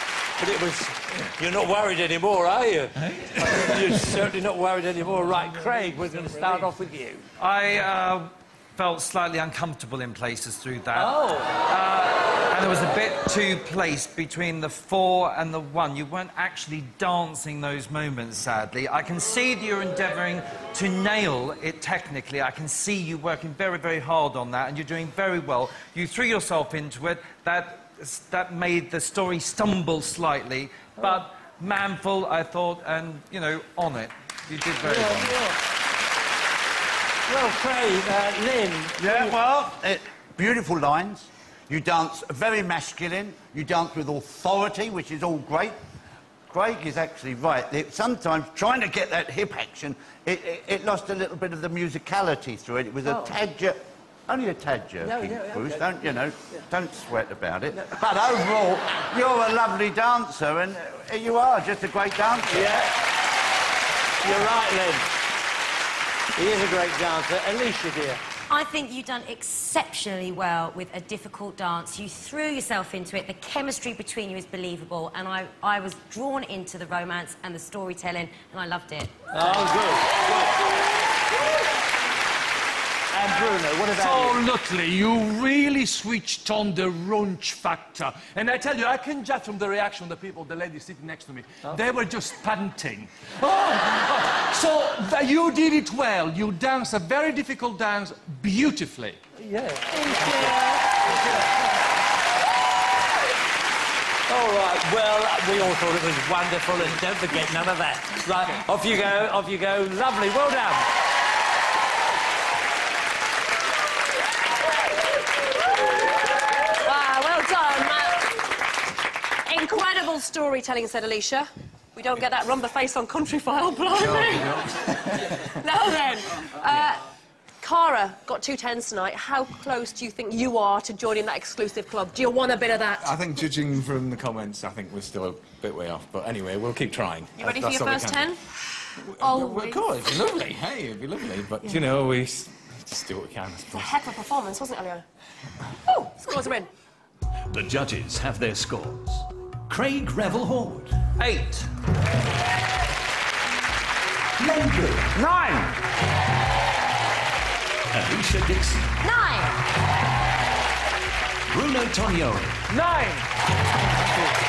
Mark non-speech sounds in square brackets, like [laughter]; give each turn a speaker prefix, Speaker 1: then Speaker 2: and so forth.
Speaker 1: But it was... You're not worried anymore, are you? You're certainly not worried anymore. Right, Craig, we're going to start off with you.
Speaker 2: I, uh,
Speaker 3: felt slightly uncomfortable in places through that.
Speaker 1: Oh.
Speaker 3: Uh, and there was a bit too placed between the four and the one. You weren't actually dancing those moments, sadly. I can see that you're endeavouring to nail it technically. I can see you working very, very hard on that, and you're doing very well. You threw yourself into it. That, that made the story stumble slightly, but manful, I thought, and, you know, on it. You did very well.
Speaker 1: Well, Craig, uh, Len.
Speaker 4: Yeah, well, it, beautiful lines. You dance very masculine. You dance with authority, which is all great. Craig is actually right. It, sometimes trying to get that hip action, it, it, it lost a little bit of the musicality through it. It was a
Speaker 5: Oh.
Speaker 4: tad jer- only a tad jerky,
Speaker 5: No, no,
Speaker 4: Bruce.
Speaker 5: okay.
Speaker 4: Don't you know? Don't sweat about it. But overall, you're a lovely dancer, and uh, you are just a great dancer.
Speaker 1: Yeah. You're right, Len. He is a great dancer. Alesha, dear.
Speaker 6: I think you've done exceptionally well with a difficult dance. You threw yourself into it. The chemistry between you is believable, and I, I was drawn into the romance and the storytelling, and I loved it.
Speaker 1: Oh, good. And Bruno, what about
Speaker 2: So, oh, Lutley, you really switched on the raunch factor. And I tell you, I can judge from the reaction of the people, the lady sitting next to me. They were just panting. Oh, [laughs] so uh, you did it well. You danced a very difficult dance beautifully.
Speaker 1: Yeah. Thank you. All right, well, we all thought it was wonderful, and don't forget none of that. Right, off you go, off you go. Lovely, well done.
Speaker 7: Wow, well done, Matt. Incredible storytelling, said Alesha. We don't get that rumba face on Countryfile, blimey. [laughs] now then, uh, Kara got two tens tonight. How close do you think you are to joining that exclusive club? Do you want a bit of that?
Speaker 8: I think, judging from the comments, I think we're still a bit way off. But anyway, we'll keep trying.
Speaker 7: You ready for
Speaker 8: That's
Speaker 7: your
Speaker 8: all we
Speaker 7: first
Speaker 8: can
Speaker 7: ten? Oh,
Speaker 8: Well, of course, it'd be lovely. Hey, it'd be lovely. But,
Speaker 7: Yeah.
Speaker 8: you know, we just do what we can. I
Speaker 7: It's a heck of a performance, wasn't it, Aliona? Oh, scores are in.
Speaker 9: The judges have their scores. Craig Revel Horwood.
Speaker 3: Eight.
Speaker 9: Len
Speaker 3: Nine.
Speaker 9: Alesha Dixon.
Speaker 6: Nine.
Speaker 9: Bruno Tonioli.
Speaker 3: Nine.